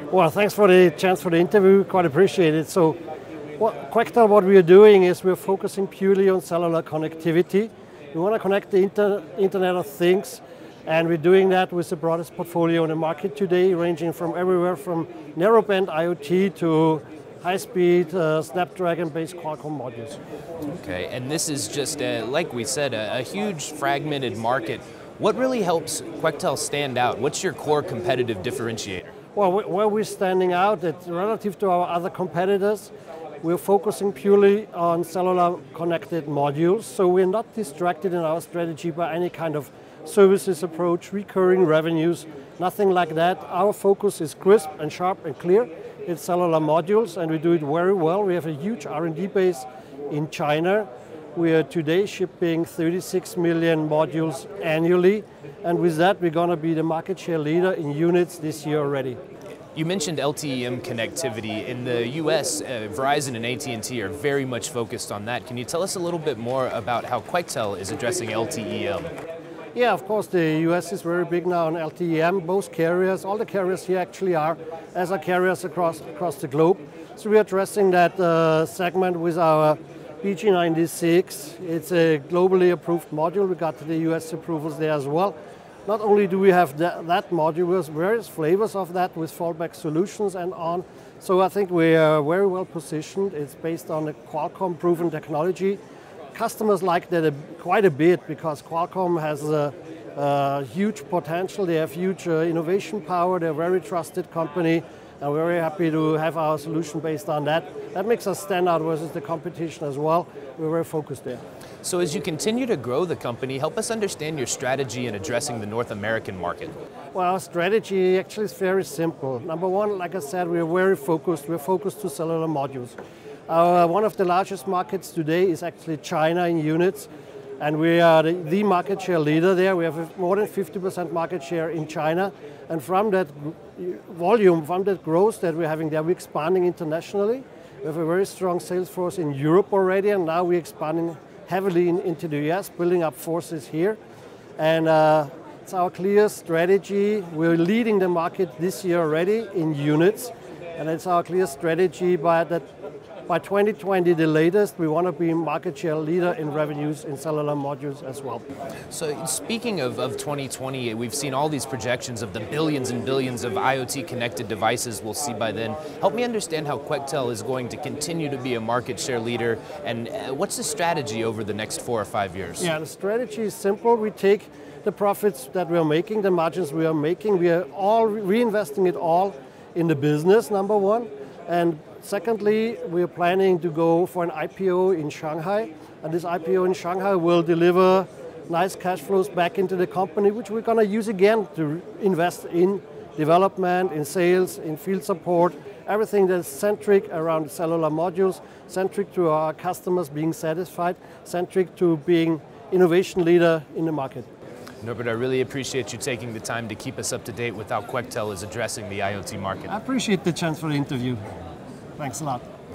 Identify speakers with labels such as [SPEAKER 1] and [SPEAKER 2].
[SPEAKER 1] Well, thanks for the chance for the interview. Quite appreciate it. So, what, Quectel, what we are doing is we're focusing purely on cellular connectivity. We want to connect the inter Internet of Things and we're doing that with the broadest portfolio in the market today, ranging from everywhere from narrowband IoT to high-speed uh, Snapdragon-based Qualcomm modules.
[SPEAKER 2] Okay, and this is just, like we said, a, a, huge fragmented market. What really helps Quectel stand out? What's your core competitive differentiator?
[SPEAKER 1] Well, where we're standing out, that relative to our other competitors, we're focusing purely on cellular connected modules, so we're not distracted in our strategy by any kind of services approach, recurring revenues, nothing like that. Our focus is crisp and sharp and clear. It's cellular modules and we do it very well. We have a huge R&D base in China. We are today shipping 36 million modules annually and with that we're going to be the market share leader in units this year already.
[SPEAKER 2] You mentioned LTE-M connectivity. In the US, uh, Verizon and AT&T are very much focused on that. Can you tell us a little bit more about how Quectel is addressing LTE-M?
[SPEAKER 1] Yeah, of course, the US is very big now on LTE-M. Both carriers, all the carriers here actually are, as are carriers across, across the globe. So we're addressing that uh, segment with our BG96. It's a globally approved module. We got the US approvals there as well. Not only do we have that, that module, we have various flavors of that with fallback solutions and on. So I think we are very well positioned. It's based on a Qualcomm proven technology customers like that quite a bit because Qualcomm has a, a huge potential. They have huge uh, innovation power. They're a very trusted company. And we're very happy to have our solution based on that. That makes us stand out versus the competition as well. We're very focused there.
[SPEAKER 2] So as you continue to grow the company, help us understand your strategy in addressing the North American market.
[SPEAKER 1] Well, our strategy actually is very simple. Number one, like I said, we're very focused. We're focused to cellular modules. Uh, one of the largest markets today is actually China in units, and we are the, market share leader there. We have more than 50% market share in China, and from that volume, from that growth that we're having there, we're expanding internationally. We have a very strong sales force in Europe already, and now we're expanding heavily in, into the US, building up forces here. And uh, it's our clear strategy. We're leading the market this year already in units, and it's our clear strategy by that by 2020, the latest, we want to be market share leader in revenues in cellular modules as well.
[SPEAKER 2] So speaking of, of 2020, we've seen all these projections of the billions and billions of IoT connected devices we'll see by then. Help me understand how Quectel is going to continue to be a market share leader and uh, what's the strategy over the next four or five years?
[SPEAKER 1] Yeah, the strategy is simple. We take the profits that we are making, the margins we are making, we are all reinvesting it all in the business, number one. And secondly, we're planning to go for an IPO in Shanghai. And this IPO in Shanghai will deliver nice cash flows back into the company, which we're going to use again to invest in development, in sales, in field support, everything that's centric around cellular modules, centric to our customers being satisfied, centric to being innovation leader in the market.
[SPEAKER 2] Norbert, I really appreciate you taking the time to keep us up to date with how Quectel is addressing the IoT market.
[SPEAKER 1] I appreciate the chance for the interview. Thanks a lot.